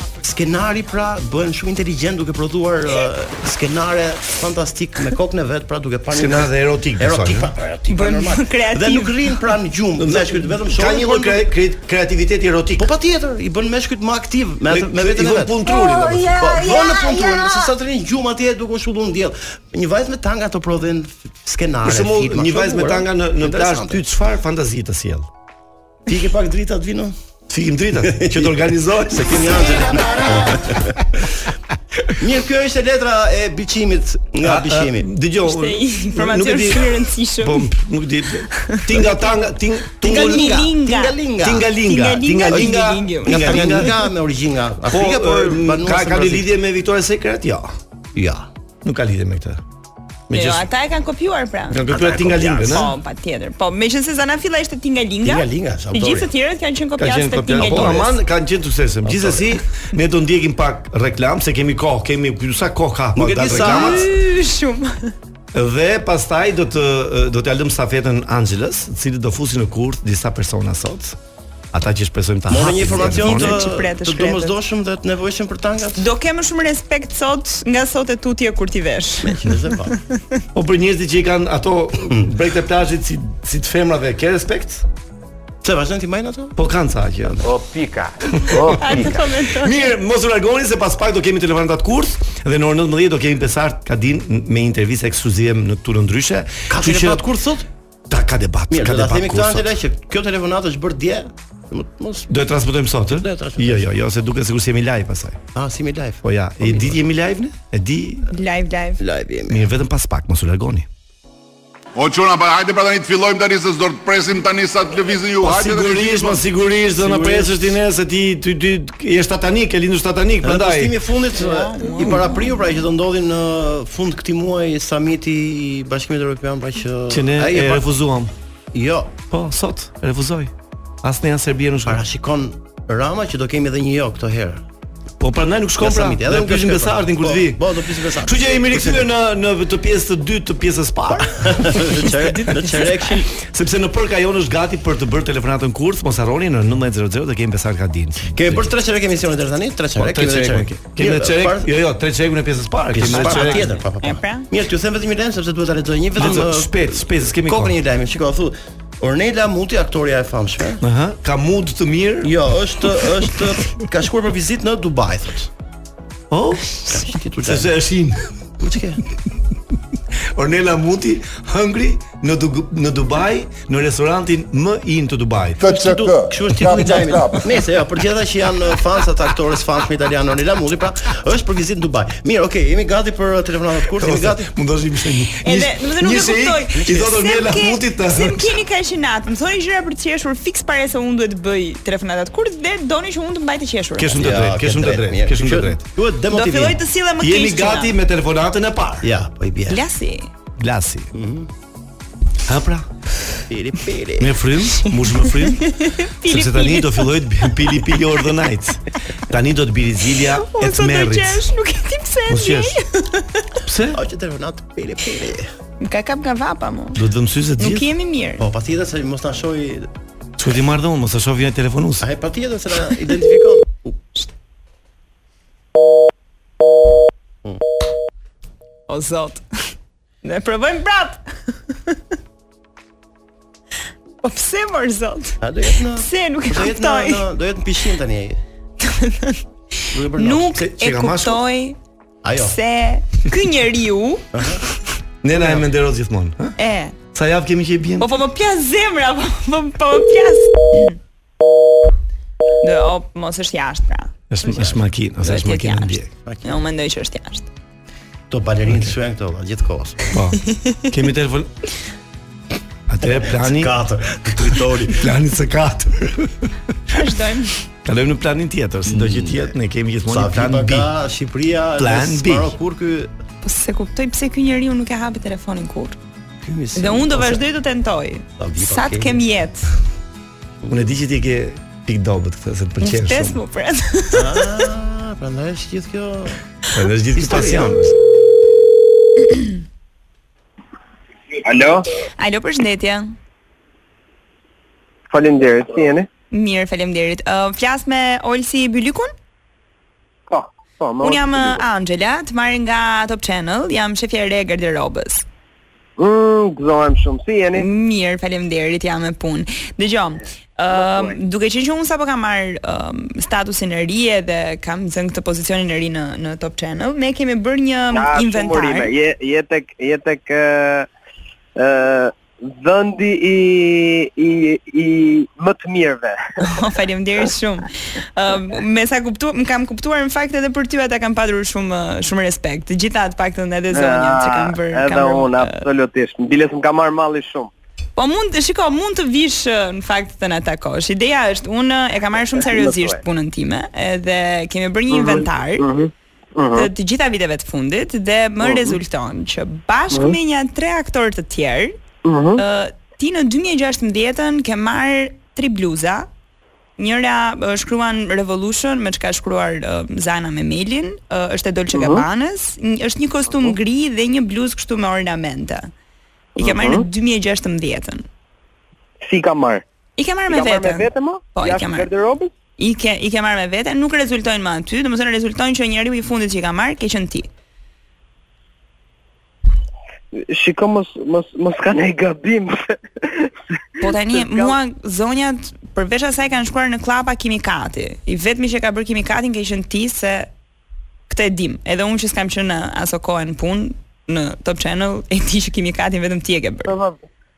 skenari pra bëhen shumë inteligjent duke prodhuar uh, skenare fantastik me kokën e vet pra duke parë një- Skenare erotik, erotik besoj, pa, erotik Bën pa, normal kreativ. dhe nuk rrin pra në gjumë meshkujt vetëm shohin ka një lloj por kre- nuk- kre- kreativiteti erotik. Po patjetër, i bën meshkujt më aktiv me atë me i veten e vën vet. punë trurin, domethënë. Po, vonë në punë trurin, se sa të rinë gjumë atje duke u shulluar në diell. Një vajzë me tanga ato prodhen skenare. Për shembull, filma, një shumë vajzë me bura. tanga në në plazh Interesante. ty çfarë fantazi të sjell? ti ke pak drita të vino? Fikim dritën që të organizohet se kemi Mirë, kjo ishte letra e biçimit nga biçimi. Dgjoj. Ishte unë- një informacion nuk e di- shumë i rëndësishëm. Po, nuk di. Tinga tanga, ting Tingalinga. Tingalinga. Tingalinga. Tingalinga, Tingalinga. tingalinga, Nga Tingalinga. Tanganika me origjinë nga Po, Afrika, por e, banuese ka ka në një Brazil. lidhje me Victoria's Secret? Jo. Ja. Nuk ka lidhje me këtë. Jo, Megjithëse ata e kanë kopjuar pra. kanë kopjuar Tingalingën, Po, ëh? patjetër. Po, meqense Zanafilla ishte Tingalinga. Tingalinga, është Të autori. gjithë të tjerët kanë qenë Ka kopjas qenë të kopja. Po, Tingalingës. aman kanë qenë suksesëm. Gjithsesi, ne do ndjekim pak reklam se kemi kohë, kemi sa kohë ka. Nuk pa e di dalë sa. reklamat. Yy, Shumë. Dhe pastaj do të do t'ja lëm stafetën Angelës, i cili do fusi në kurth disa persona sot. Ata që shpresojmë ta Morë hapin një informacion të telefonin. që pretë, të shkretet. domosdoshëm dhe të nevojshëm për tangat. Do kemë shumë respekt sot nga sot e tutje kur ti vesh. Nëse pa. po për njerëzit që i kanë ato brekët e plazhit si si të femrave, ke respekt? Çe vazhdon ti mbajnë ato? Po kanë ca që. O pika. O Atë pika. komentoj. Mirë, mos u largoni se pas pak do kemi telefonat kurs dhe në orën 19 do kemi Besart Kadin me intervistë ekskluzive në turë ndryshe. Ka Kështu telefonat kur sot? Ta ka debat, Mirë, ka do ta debat. themi këtë kurth sot. Angela që kjo telefonat është bërë dje. Mos Do e transmetojmë sot, ë? Do e transmetojmë Jo, jo, jo, se duket sikur se jemi live pasaj. ah si mi live. Po ja, e di jemi live ne? E di, Live live. Live jemi. mirë vetëm pas pak, mos u largoni. O çuna, pa hajde pra tani të fillojmë tani se do të presim tani sa të lëvizin ju. Po hajde tani. sigurisht, po sigurisht, do na presësh ti ne se ti ti ti je tatanik, e lindur tatanik, Prandaj prandaj. postimi i fundit e, i parapriu pra që do ndodhin në fund këtij muaji samiti i Bashkimit Evropian pra që Që ne Ai e pa- refuzuam. Jo, Po, sot refuzoj. Asnjë as Serbia nuk shkon. parashikon Rama që do kemi edhe një jo këtë herë. Po prandaj nuk shkon Nga pra. samiti, Edhe nuk nuk pysim shkon, Besartin kur po, të vi. Po, do pyesim Besartin. Kështu që jemi rikthyer në në të pjesë të dytë të pjesës parë, Çfarë ditë në Çerekshin? sepse në përka jonë është gati për të bërë telefonatën kurth, mos harroni në 19:00 të kemi Besart Kadin. Kemi bërë tre çerek emisione deri tani, tre Po, çerek, tre kemi edhe çerek. çerek. Kemi edhe Mirë, çerek. par- Jo, jo, tre çerekun e pjesës parë. Pjesë Kemi parë, çerek. tjetër, pa pa. pa. E pra? Mirë, t'ju them vetëm një lajm sepse duhet ta lexoj një vetëm Vetëm ë, shpejt, shpejt, s'kemi kokën kohë. një lajmi. Shikoj, thu Ornella Muti, aktoria e famshme. Aha, ka mood të mirë. Jo, është është ka shkuar për vizitë në Dubai, thotë. Oh, Kaq titull. sepse është in. Po ç'ke? Ornella Muti, hungry në Dug- në Dubai, në restorantin më in të Dubait. Kështu KCK. kështu është titulli i Kap, kap, lajmit. kap. Nëse jo, për gjithë ata që janë fans ata aktorës famshme italiane Ornella Muti, pra është për vizitë në Dubai. Mirë, okay, jemi gati për telefonatën e kurtë, jemi gati. mundosh i bishë një. Edhe, një- do të thënë nuk një e shik, kuptoj. I thotë Ornella Se m'ke- Muti të Se më keni kaq natë, më thoni gjëra për të qeshur fiks para se unë duhet të bëj telefonatat kur dhe doni që unë të mbaj të qeshur. Ke shumë të Ja, drejtë, ke ke shumë të drejtë, mirë. ke shumë të Kështu- drejtë. Duhet Do demotivim. filloj të sillem më keq. Jemi gati me telefonatën e parë. Ja, po i bie. Lasi. Glasi. Ha pra, Piri piri. me frym, mush me frym. Sepse tani do filloj të bi- pili pili or the night. Tani do të biri zilja e të Unë Po, sot do merrit. qesh, nuk e di pse. Po, Mos ndjej. qesh. Pse? O që telefonat piri piri. Më ka kap nga vapa mu. Do të vëm sy se të Nuk gjithë. jemi mirë. Po patjetër se mos na shohi, Çu ti marr dhon, mos e shoh vjen telefonues. ai patjetër se na identifikon. U, O zot. Ne provojmë prap. Po pse mor zot? A do jetë në Pse nuk e Po, do jetë në, kuptoj? në do jetë në pishin tani ai. Duke bërë Nuk natë. që e ka masku? kuptoj Po. ajo. pse ky njeriu Ne na e menderos gjithmonë, ha? e Sa javë kemi që i bien? Po po më pjas zemra, po po, po më pjas. Do, o, mos është jashtë pra. Është është makinë, ose është Duhet makinë e jetë jashtë. ndjek. Unë mendoj që është jashtë. To balerinë të shuen këto valla gjithkohës. Po. Kemi telefon. Atëre plani, Katër, tritori. plani së katër. Vazhdojmë. Kalojmë në planin tjetër, sido që të jetë, ne kemi gjithmonë Sa një plan plan B. ka Shqipëria, Plan B. Sparo kur ky Po se kuptoj pse ky njeriu nuk e hapi telefonin kur. ky misi. Dhe unë do vazhdoj të tentoj. Ta vi, Sa okay. të kem jetë. Unë e di që ti ke pik dobët këtë se të Një pëlqen ftes shumë. mu pret. Ah, prandaj është gjithë kjo. Edhe është gjithë pasion. Alo, Alo, përshëndetje. faleminderit. Si jeni? Mirë, faleminderit. Ë flas me Olsi Bylykun? Po, po, më. Unë jam ë, Angela, të marrë nga Top Channel, jam shefja e re e garderobës. Mm, gëzohem shumë. Si jeni? Mirë, faleminderit, jam me punë. Dgjoj. Ëm duke qenë që unë sapo kam marr um, statusin e ri dhe kam zënë këtë pozicionin e ri në në Top Channel, ne kemi bërë një Ka shumë inventar. urime. Je je tek je tek ë ë vendi i i i më të mirëve. Oh, faleminderit shumë. Ëm me sa kuptuam, më kam kuptuar në fakt edhe për ty ata kam patur shumë ë, shumë respekt. Të gjitha të paktën edhe zonjën që kam bërë. Edhe kam bërë, unë ë, absolutisht. Bile s'm ka marr malli shumë. Po mund të shiko, mund të vish ë, në fakt të na takosh. Ideja është unë e kam marrë shumë seriozisht punën time, edhe kemi bërë Mhm, një inventar. Të, të gjitha viteve të fundit dhe më Mhm. rezulton që bashkë me një tre aktorë të tjerë, Mhm. ë, ti në 2016-ën ke marr tri bluza. Njëra ë, shkruan Revolution me çka shkruar ë, Zana me Melin, ë, është e Dolce Gabbanës, një- është një kostum gri dhe një bluzë kështu me ornamente. I ke marrë në 2016-ën. Si ka marr? I ke marrë Ka me marr me veten. vete më? Po, i Jashtë ke marrë. garderobës? I ke i ke marrë me veten, nuk rezultojnë më aty, domethënë rezultojnë që njeriu i fundit që i ka marrë ke qenë ti. Shiko mos mos mos ka ne gabim. Po tani mua zonjat përveç asaj kanë shkuar në klapa kimikati. I vetmi që ka bërë kimikatin ke qenë ti se këtë e dim. Edhe unë që s'kam qenë në aso kohë në punë në Top Channel, e di që kimikatin vetëm ti e ke bërë. Po,